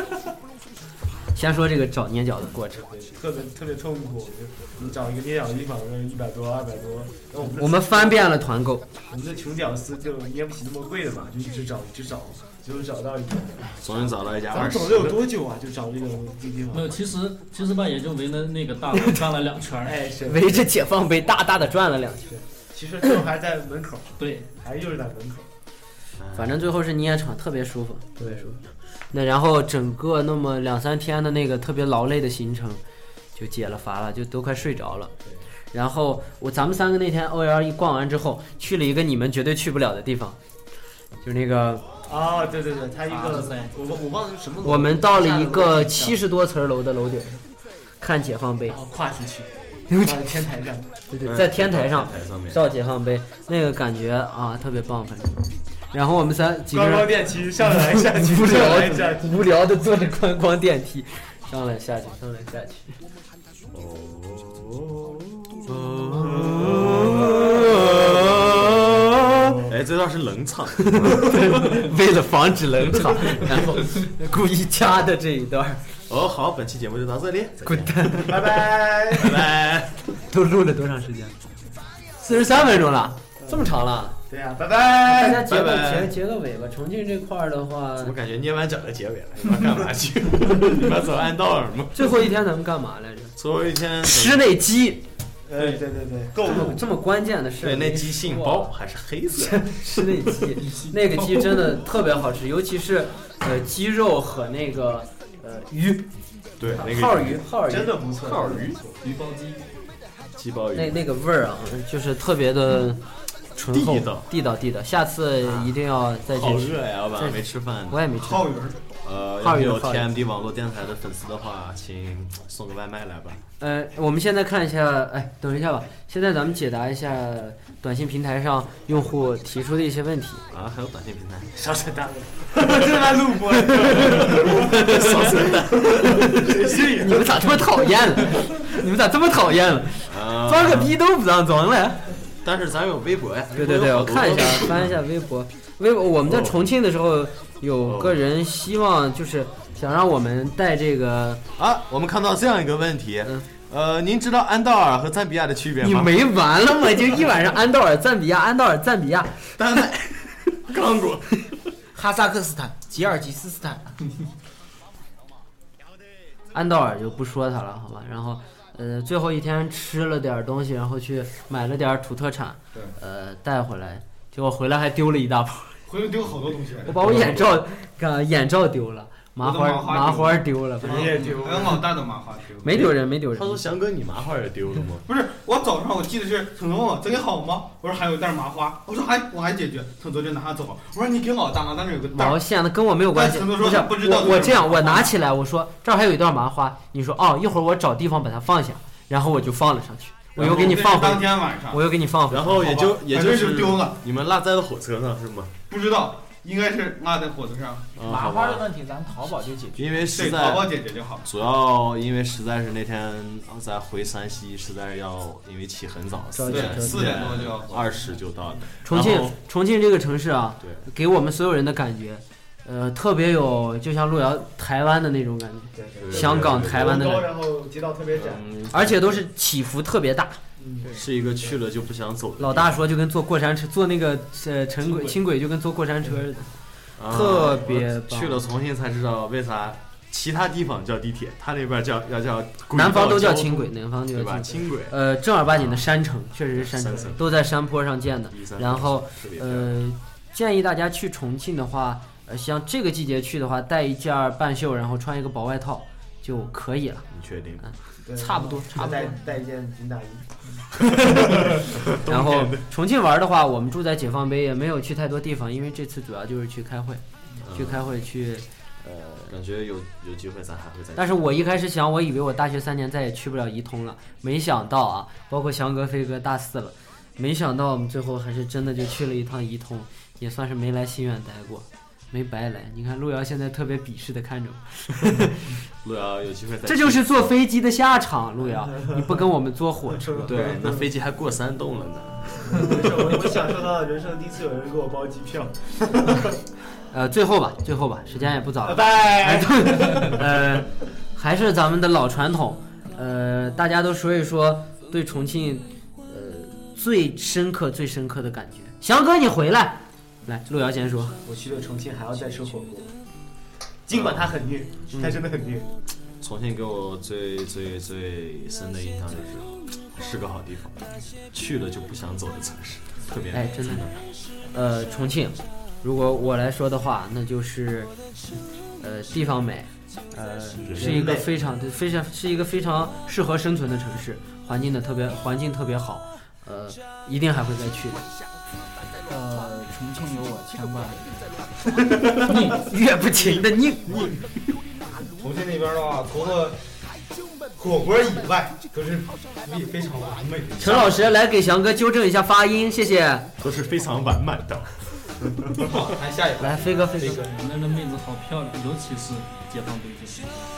先说这个找捏脚的过程，特别特别痛苦，你找一个捏脚的地方，呃一百多、二百多，那我们这我们翻遍了团购，我们这穷屌丝就捏不起那么贵的嘛，就一直找，一直找，最后找到一个。终于找到一家咱二们十走了有多久啊？就找这个地地没方有，。其实其实吧，也就围着那个大楼转了两圈儿。哎，是。围着解放碑大大的转了两圈，其实最后还在 门口，对，还是就是在门口。反正最后是捏场，特别舒服，特别舒服。那然后整个那么两三天的那个特别劳累的行程，就解了乏了，就都快睡着了。然后我咱们三个那天 O L 一逛完之后，去了一个你们绝对去不了的地方，就那个哦，对对对，他一哇啊个塞，我忘我忘了是什么楼。我们到了一个七七十多层楼的楼顶，看解放碑然，后跨出去，到了天台上。对对，哎在天台上天台上面。照解放碑，那个感觉啊特别棒，反正。然后我们三几个观人光电梯上来下去，无上来下聊 去。无聊的坐着观光电梯，上来下去，上来下去。哦，哦，哎，这段是冷 场， 为了防止冷 场，然后故意加的这一段儿，哦，好，本期节目就到这里，滚蛋！拜拜。 拜拜。都录了多长时间？四十三分钟了，哎这么长了？对呀、拜大拜。家结拜个结拜结个尾吧。重庆这块儿的话怎，么感觉捏完脚的结尾了？你们干嘛 去？你们走暗道了吗？最后一天咱们干嘛来着？最后一天吃那鸡，对对对对，这购么物。这么关键的事儿对没说啊，那鸡姓包还是黑色？吃那鸡， 那个鸡真的特别好吃，尤其是呃鸡肉和那个呃鱼， 对，那耗个鱼耗鱼真的不错，耗鱼鱼包鸡，鸡包那鱼，那个味儿啊，就是特别的醇厚地道地道地道。下次一定要再好去吃，热呀，老这板没吃饭呢。我也没吃。浩宇，呃，耗要鱼有耗鱼 TMD 网络电台的粉丝的话，请送个外卖来吧。呃，我们现在看一下，哎，等一下吧，现在咱们解答一下短信平台上用户提出的一些问题。啊，还有短信平 台，少扯淡了。这在录播，少扯淡。你们咋这么讨厌了？你们咋这么讨厌了？啊装个！逼都不让装了。但是咱有微博呀。对对对，我看一下，翻一下微博。微博，我们在哦重庆的时候，有个人希望就是想让我们带这个，啊，我们看到这样一个问题嗯，呃，您知道安道尔和赞比亚的区别你吗？没完了吗？就一晚上，安道尔、赞比亚，安道尔、赞比亚，丹麦、刚果。哈萨克斯坦、吉尔吉斯斯坦，啊安道尔就不说他了，好吧？然后，呃，最后一天吃了点东西，然后去买了点土特产，呃，带回来，结果回来还丢了一大包，回头丢好多东西，我把我眼罩，看眼罩丢了，麻我花的麻花麻花丢哎了，人也丢还有老大的麻花丢。没丢人，没丢他人。说翔哥，你麻花也丢了吗？不是，我早上我记得是程总问我这里好吗？我说还有袋麻花，我说还我还解决，程总就拿走了。我说你给老大拿那儿有个袋毛儿，线，那跟我没有关系。但陈总说是他不知道我这，是我这样，我麻花拿起来，我说这儿还有一段麻花，你说哦，一会儿我找地方把它放下，然后我就放了上去，我又给你这是放回当来，天晚上我又给你放回来。 然后也 就好吧也反正就是丢了，你们落在了火车上是吗？不知道，应该是落在火车上，啊麻好花的吧，问题咱们淘宝就解决。因为实对，淘宝在解决就好。主要因为实在是那天呃在回山西，实在是要因为起很早，着四急着点急四点多就要回二十就到了。重然庆后，重庆这个城市啊，对，给我们所有人的感觉，呃，特别有就像路遥台湾的那种感觉，对对对香港、对对台湾的高，感觉，然后街道特别窄。嗯嗯而且都是起伏特别大。嗯是一个去了就不想走的地方。老大说就跟坐过山车，坐那个呃城轨轻轨就跟坐过山车似的。啊特别我棒去了重庆才知道为啥其他地方叫地铁，他那边叫要叫轨道南方都叫交通轻轨，，南方就对叫吧？轻轨。轻轨。呃，正儿八经的山城，确实是山城山，城都在山坡上建的。一三然后特别漂亮呃，建议大家去重庆的话，呃，像这个季节去的话，带一件儿半袖，然后穿一个薄外套就可以了，你确定？对差不多，差不多带。带一件军 大衣。然后重庆玩的话，我们住在解放碑，也没有去太多地方，因为这次主要就是去开会，去开会去。呃感觉有有机会咱还会再去。呃但是我一开始想，我以为我大学三年再也去不了一通了，没想到啊，包括翔哥、飞哥大四了，没想到我们最后还是真的就去了一趟一通， 也算是没来心愿待过，没白来。你看路遥现在特别鄙视的看着我，路遥啊有机会再去。这就是坐飞机的下场。路遥，你不跟我们坐火车，对，那飞机还过山洞了呢。人生我我享受到了人生第一次有人给我包机票。呃，最后吧，最后吧，时间也不早拜了，拜。 呃，还是咱们的老传统，呃，大家都说一说对重庆，呃，最深刻、最深刻的感觉。翔哥，你回来，来，路遥先说。我去了重庆还要再吃火锅，尽管它很虐，但真的很虐。重庆给我最最最深的印象就是，是个好地方，去了就不想走的城市，特别哎，真的，呃，重庆，如果我来说的话，那就是，呃，地方美，呃，是一个非常对非常是一个非常适合生存的城市，环境的特别环境特别好，呃，一定还会再去的。呃，重庆有我牵挂。越不停的拧，重庆那边的话，除了火锅以外，都是服务业非常完美的。陈老师来给翔哥纠正一下发音，谢谢。都是非常完满的。好，看下一个。来，飞哥，飞哥，你那儿的妹子好漂亮，尤其是解放碑这些。